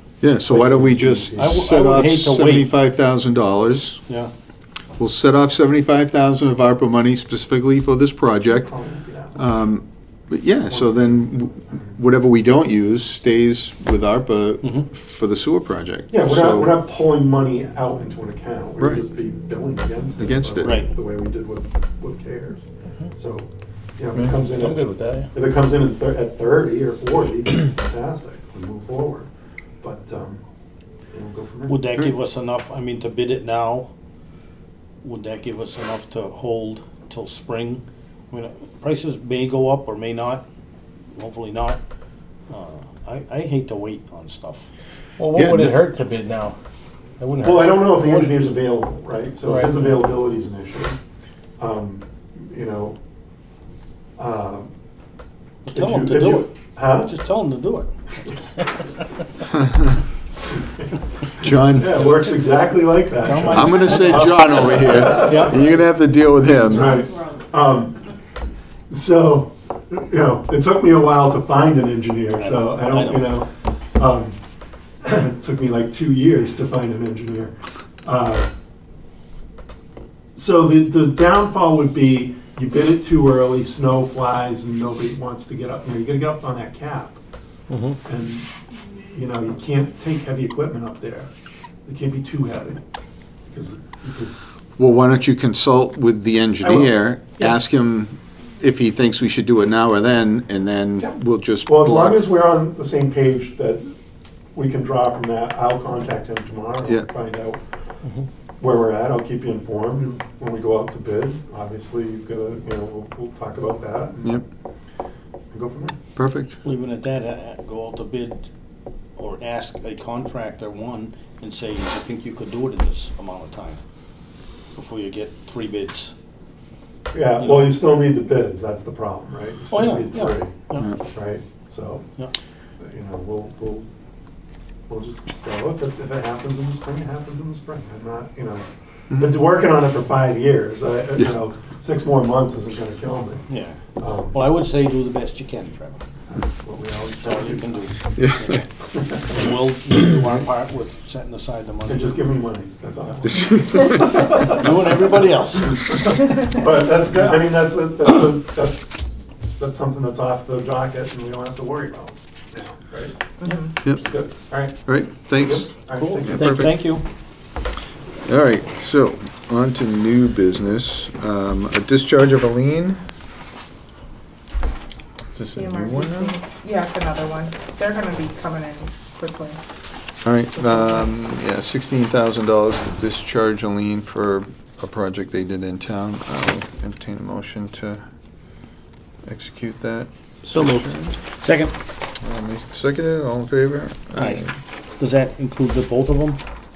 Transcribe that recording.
Yeah, so why don't we just I w- I set would off hate to wait. seventy-five thousand dollars? Yeah. We'll set off seventy-five thousand of ARPA money specifically for this project. Um, But yeah, so then w- whatever we don't use stays with ARPA Mm-hmm. Mhm. for the sewer project. Yeah, we're So- not, we're not pulling money out into an account. We would Right. just be billing against it. Against it. Right. The way we did with, with CARES. So, you know, if Mm-hmm. Yeah, it comes in, I'm at- good with that, yeah. if it comes in at thir- at thirty or forty, fantastic, we move forward. But, um, you know, go from there. Would that give us enough, I mean, to bid it now, would that give us enough to hold till spring? I mean, prices may go up or may not, hopefully not. Uh, I, I hate to wait on stuff. Well, Yeah, what would no- it hurt to bid now? It wouldn't hurt. Well, I don't know if the engineer's available, right? So his Right. availability is an issue. Um, You know, um. if Tell him you- to if do you- it. Huh? Just tell them to do it. John, Yeah, it works exactly like that. Don't mind- I'm gonna say John over here. Yeah. You're gonna have to deal with him. Right. Um, So, you know, it took me a while to find an engineer, so I don't, you know, um, it took me like two years to find an engineer. Uh, So the, the downfall would be you bid it too early, snow flies and nobody wants to get up, you know, you gotta get up on that cap. Mhm. And, you know, you can't take heavy equipment up there. It can't be too heavy because, because Well, why don't you consult with the engineer? Yeah. Ask him if he thinks we should do it now or then, and Yeah. then we'll just Well, as long block. as we're on the same page that we can draw from that, I'll contact him tomorrow Yeah. and find out where we're at. I'll keep you informed And when we go out to bid. Obviously, you've got to, you know, we'll, we'll talk about that and Yep, and go from there. perfect. Leaving it at that, uh, go out to bid or ask a contractor, one, and say, I think you could do it in this amount of time, before you get three bids. Yeah, well, you still need the bids, that's the problem, right? You Oh, still yeah, need yeah, three, yeah. Yeah. Right, so, Yeah. you know, we'll, we'll, we'll just go, if it, if it happens in the spring, it happens in the spring. I'm not, you know, been working on it for five years, I, you Mm-hmm. Yeah. know, six more months isn't gonna kill me. Yeah. Um, Well, I would say do the best you can, Trevor. That's what we always That's tell all you can do. Yeah. And we'll do our part with setting aside the money. And just give me money, that's all. You and everybody else. But that's good, I mean, that's, a- that's, a- that's, that's something that's off the docket and we don't have to worry about now, right? Yep, It's Good, all right. all right, thanks. All right, Cool. thank you. Thank thank you. All right, so on to new business. Um, a discharge of a lien. Is this a new one CMRPC. now? Yeah, it's another one. They're gonna be coming in quickly. All right, um, yeah, sixteen thousand dollars to discharge a lien for a project they did in town. I'll entertain a motion to execute that. So moved. Second, Um, Seconded, all in favor? Aye. does that include the both of them?